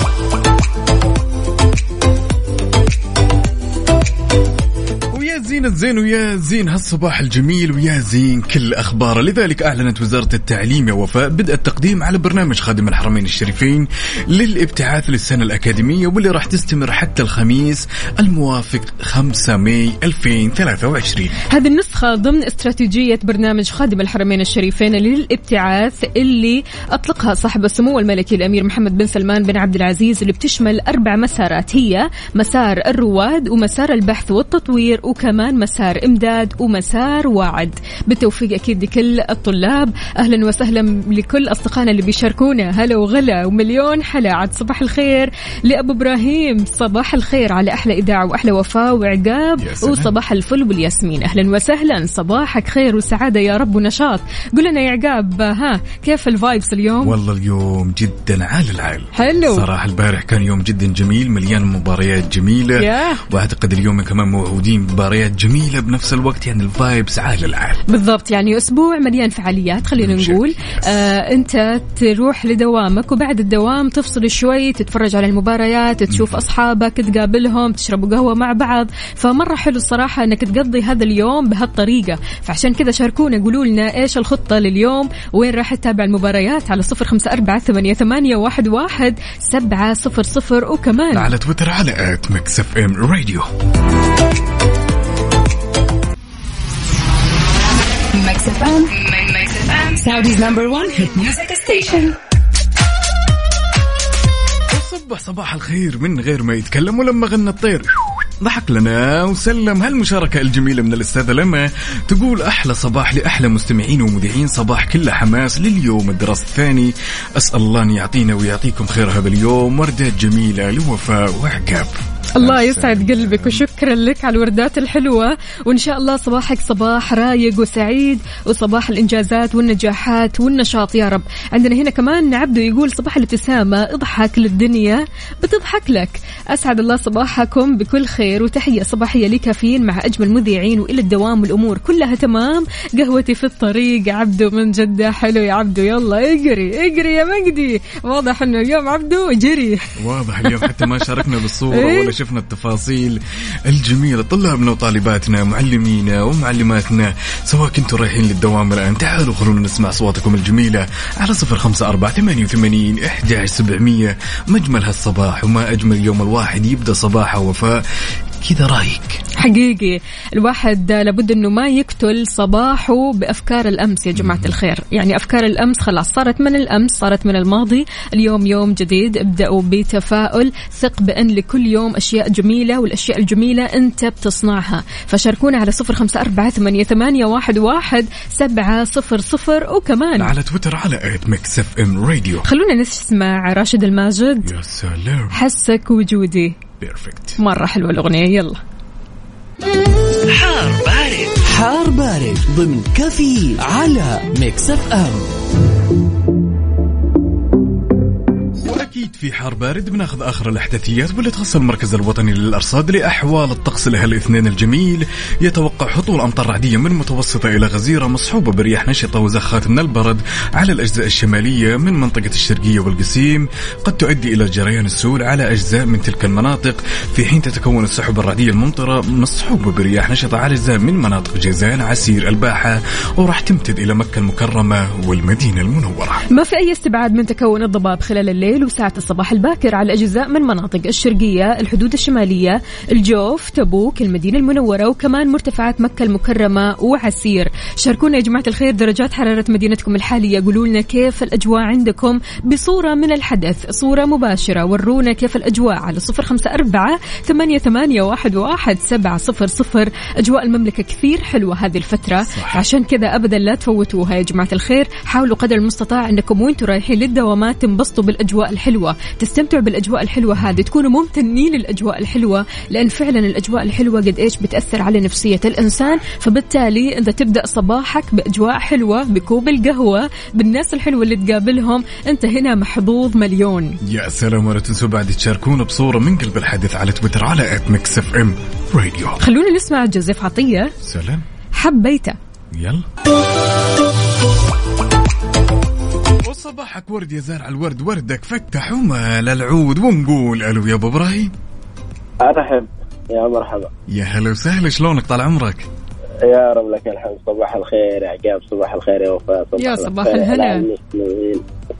زين الزين ويا زين هالصباح الجميل ويا زين كل اخباره لذلك أعلنت وزارة التعليم يا وفاء بدء التقديم على برنامج خادم الحرمين الشريفين للابتعاث للسنة الأكاديمية واللي راح تستمر حتى الخميس الموافق 5 ماي 2023 هذه النسخة ضمن استراتيجية برنامج خادم الحرمين الشريفين للابتعاث اللي أطلقها صاحب السمو الملكي الأمير محمد بن سلمان بن عبد العزيز اللي بتشمل أربع مسارات هي مسار الرواد ومسار البحث والتطوير وكمان مسار إمداد ومسار واعد بالتوفيق أكيد لكل الطلاب. أهلا وسهلا لكل أصدقائنا اللي بيشاركونا. هلا وغلا ومليون حلا. عاد صباح الخير لأبو إبراهيم. صباح الخير على أحلى إذاعة وأحلى وفاء وعقاب. وصباح الفل والياسمين. أهلا وسهلا. صباحك خير وسعادة يا رب ونشاط. قول لنا يا عقاب ها كيف الفايبس اليوم؟ والله اليوم جدا عال العال حلو. صراحة البارح كان يوم جدا جميل مليان مباريات جميلة. ياه. وأعتقد اليوم كمان موعودين بمباريات جميلة بنفس الوقت يعني الفايبس عال العال بالضبط يعني أسبوع مليان فعاليات خلينا. نقول. آه أنت تروح لدوامك وبعد الدوام تفصل شوي تتفرج على المباريات تشوف أصحابك تقابلهم تشربوا قهوة مع بعض. فمرة حلو الصراحة إنك تقضي هذا اليوم بهالطريقة. فعشان كذا شاركونا قولوا لنا إيش الخطة لليوم وين راح تتابع المباريات؟ على صفر خمسة أربعة ثمانية, ثمانية واحد, واحد سبعة صفر صفر وكمان على تويتر على ات ميكس اف ام راديو Mix FM. Mix FM. Saudi's number one hit music station. صبح صباح الخير من غير ما يتكلم ولما غنى الطير ضحك لنا وسلم هالمشاركة الجميلة من الأستاذة لما تقول أحلى صباح لأحلى مستمعين ومذيعين صباح كله حماس لليوم الدراسة الثاني أسأل الله أن يعطينا ويعطيكم خير هذا اليوم وردات جميلة لوفاء وعقاب الله يسعد قلبك وشكرا لك على الوردات الحلوة. وإن شاء الله صباحك صباح رايق وسعيد وصباح الإنجازات والنجاحات والنشاط. يا رب. عندنا هنا كمان عبدو يقول صباح الابتسامة اضحك للدنيا بتضحك لك. أسعد الله صباحكم بكل خير وتحية صباحية لكافيين مع أجمل مذيعين وإلى الدوام والأمور كلها تمام. قهوتي في الطريق عبدو من جدة. حلو يا عبدو يلا اجري اجري يا مجدي. واضح إنه اليوم عبدو جري. واضح اليوم حتى ما شاركنا بالصورة شفنا التفاصيل الجميلة طلابنا وطالباتنا معلمينا ومعلماتنا سواء كنتوا رايحين للدوام الآن تعالوا خلونا نسمع أصواتكم الجميلة على صفر خمسة أربعة ثمانية وثمانين إحدى سبعمية مجمل هالصباح وما أجمل يوم الواحد يبدأ صباحه وفاء كذا رايق حقيقي. الواحد لابد إنه ما يقتل صباحه بأفكار الأمس يا جماعة الخير. يعني أفكار الأمس خلاص صارت من الأمس صارت من الماضي. اليوم يوم جديد. ابدأوا بتفاؤل. ثق بأن لكل يوم أشياء جميلة والأشياء الجميلة أنت بتصنعها. فشاركونا على صفر خمسة أربعة ثمانية, ثمانية واحد, واحد سبعة صفر صفر. وكمان على تويتر على ات ميكس اف ام راديو خلونا نسمع راشد الماجد. يا سلام. حسك وجودي. بيرفكت مرة حلوة الأغنية. يلا. حار بارد. حار بارد ضمن كفي على ميكس اف ام واكيد في حار بارد بناخذ آخر الاحداثيات واللي تخص المركز الوطني للأرصاد لأحوال الطقس لهالاثنين الجميل. يتوقع هطول أمطار رعدية من متوسطة إلى غزيرة مصحوبة برياح نشطة وزخات من البرد على الأجزاء الشمالية من منطقة الشرقية والقسيم. قد تؤدي إلى جريان السيول على أجزاء من تلك المناطق. في حين تتكون السحب الرعدية الممطرة مصحوبة برياح نشطة على أجزاء من مناطق جيزان عسير الباحة وراح تمتد إلى مكة المكرمة والمدينة المنورة. ما في أي استبعاد من تكون الضباب خلال الليل وساعة الصباح الباكر على أجزاء من مناطق الشرقية الحدود الشمالية الجوف تبوك المدينة المنورة وكمان مرتفعات مكة المكرمة وعسير. شاركونا يا جماعة الخير درجات حرارة مدينتكم الحالية. قولوا لنا كيف الأجواء عندكم بصورة من الحدث. صورة مباشرة ورونا كيف الأجواء على صفر خمسة أربعة ثمانية, ثمانية واحد, واحد سبعة صفر صفر. أجواء المملكة كثير حلوة هذه الفترة. صح. عشان كذا أبدا لا تفوتوها يا جماعة الخير. حاولوا قدر المستطاع أنكم وأنتم رايحين للدوامات تنبسطوا بالأجواء الحلوة. تستمتعوا بالأجواء الحلوة هذه تكونوا ممتنين للأجواء الحلوة لأن فعلا الأجواء الحلوة قد إيش بتأثر على نفسية الإنسان. فبالتالي انت تبدأ صباحك بأجواء حلوة بكوب القهوة بالناس الحلوة اللي تقابلهم أنت هنا محظوظ مليون. يا سلام ولا تنسوا بعد تشاركونا بصورة من قلب الحدث على تويتر على ات ميكس اف ام راديو خلونا نسمع جوزيف عطية. سلام. حبيته. يلا. وصباحك ورد يا زارع الورد وردك فتح ومال العود ونقول ألو يا أبو إبراهيم. ارحب يا مرحبا. يا هلا وسهلا شلونك طال عمرك؟ يا رب لك الحمد. صباح الخير يا عقاب صباح الخير يا وفاء صباح يا صباح المسلمين.